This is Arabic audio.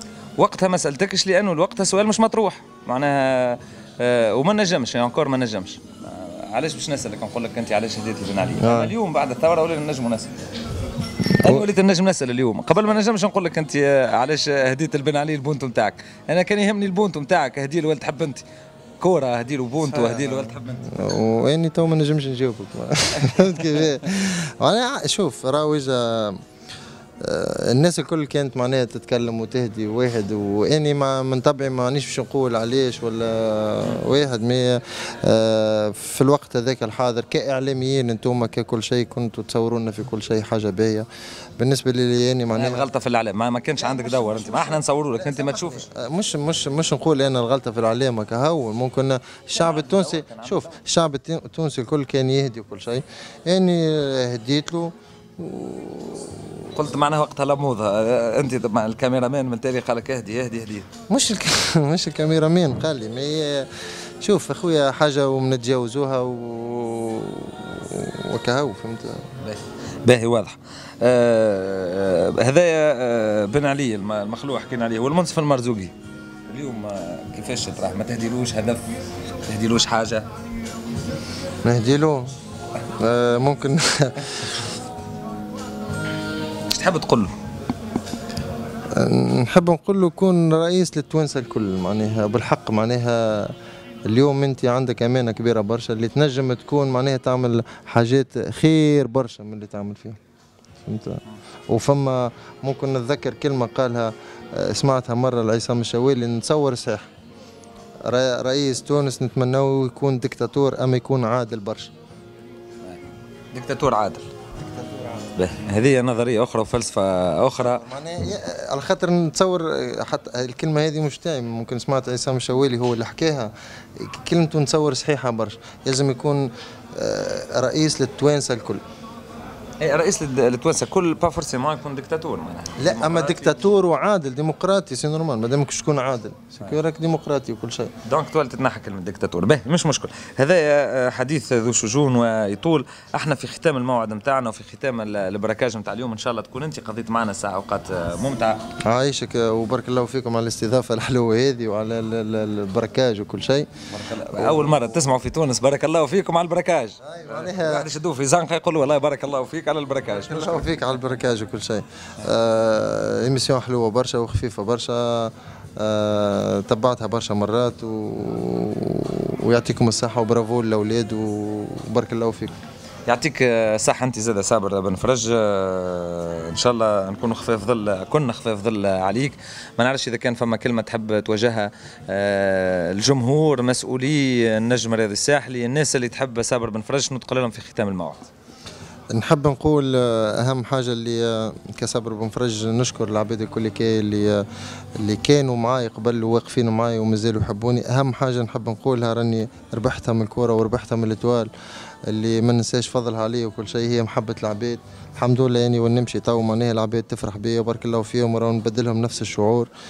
وقتها ما سألتكش لأنه الوقت سؤال مش مطروح. معناها آه وما نجمش يعني انكور ما نجمش. آه علاش باش نسألك؟ نقول لك أنت علاش هديت لبن علي آه. اليوم بعد الثورة ولا نجموا نسال أنا وليت نجم نسأل اليوم. قبل ما نجمش نقول لك أنت آه، علاش هديت البن علي البونتو نتاعك. أنا كان يهمني البونتو نتاعك هدي له ولد حب أنت. كورة هدي له بونتو هدي له ولد حب أنت. وإني تو ما نجمش نجاوبك. فهمت كيف معناها شوف راهو آه، الناس الكل كانت معناها تتكلم وتهدي واحد وإني ما من طبعي مانيش باش نقول علاش ولا واحد مي آه، في الوقت هذاك الحاضر كإعلاميين أنتم ككل شيء كنتوا تصورونا في كل شيء حاجة باهية. بالنسبة لي اني معناها الغلطة في الإعلام ما, ما كانش عندك دور أنت ما إحنا نصوروا لك أنت ما تشوفش. مش مش مش نقول أنا الغلطة في العلامه كهو ممكن الشعب التونسي شوف الشعب الت- التونسي الكل كان يهدي وكل شيء. أني هديت له قلت معناها وقتها لموضه آه، انت مع الكاميرا مان من تالي قال لك اهدي اهدي اهدي. مش الك... مش الكاميرا مان قال لي ما هي شوف اخويا حاجة ومنتجاوزوها و... وكهو فهمت؟ باهي. باهي واضح. آه آه، هذايا آه بن علي الم- المخلوع حكينا عليه والمنصف المرزوقي. اليوم آه، كيفاش تراه ما تهديلوش هدف؟ ما تهديلوش حاجة؟ نهدي له آه ممكن تحب تقول له؟ نحب نقول له كون رئيس للتوانسة الكل معناها بالحق معناها اليوم أنت عندك أمانة كبيرة برشا اللي تنجم تكون معناها تعمل حاجات خير برشا من اللي تعمل فيها فهمت؟ وفما ممكن نتذكر كلمة قالها آه، سمعتها مرة لعصام الشوالي نتصور صحيح. رئيس تونس نتمناه يكون دكتاتور أما يكون عادل برشا. دكتاتور عادل. باهي هذه نظرية أخرى وفلسفة أخرى. معناها يا- على خاطر نتصور حتى الكلمة هذه مش تاعي. ممكن سمعت عصام الشوالي هو اللي حكاها. كلمته نتصور صحيحة برشا. لازم يكون آه، رئيس للتوانسة الكل. رئيس للد- للتوانسه كل با فورسيمون يكون دكتاتور معناها. لا أما ديمقراطي. دكتاتور وعادل ديمقراطي سي نورمال ما دامك تكون عادل. راك ديمقراطي وكل شيء. دونك تولي تتنحى كلمة ديكتاتور. باهي مش مشكل. هذا آه، حديث ذو شجون ويطول. إحنا في ختام الموعد نتاعنا وفي ختام ال- البركاج نتاع اليوم. إن شاء الله تكون أنت قضيت معنا ساعة أوقات آه، ممتعة. عايشك وبارك الله فيكم على الاستضافة الحلوة هذه وعلى ال- ال- البركاج وكل شيء. أول مرة تسمعوا في تونس. بارك الله فيكم على البركاج. معناها واحد يشدوه في زنقة يقولوا والله بارك الله فيك. على البركاج. الله فيك على البركاج وكل شيء. آه إيميسيون حلوة برشا وخفيفة برشا. آه تبعتها برشا مرات و... ويعطيكم الصحة وبرافو للأولاد وبارك الله فيكم يعطيك آه، صحة أنت زاد صابر بن فرج. آه، إن شاء الله نكونوا خفاف ظل كنا خفاف ظل عليك. ما نعرفش إذا كان فما كلمة تحب توجهها. آه، الجمهور مسؤولي النجم الرياضي الساحلي الناس اللي تحب صابر بن فرج نتقل لهم في ختام الموعد. نحب نقول آه، أهم حاجة اللي آه، كصبر بن فرج نشكر العباد الكل اللي آه، اللي كانوا معاي قبل واقفين معاي ومازالوا يحبوني. أهم حاجة نحب نقولها راني ربحتها من الكورة وربحتها من الأتوال اللي ما ننساش فضلها علي وكل شيء هي محبة العباد الحمد لله يعني ونمشي تو معناها العباد تفرح بيا وبارك الله فيهم وراه نبدلهم نفس الشعور.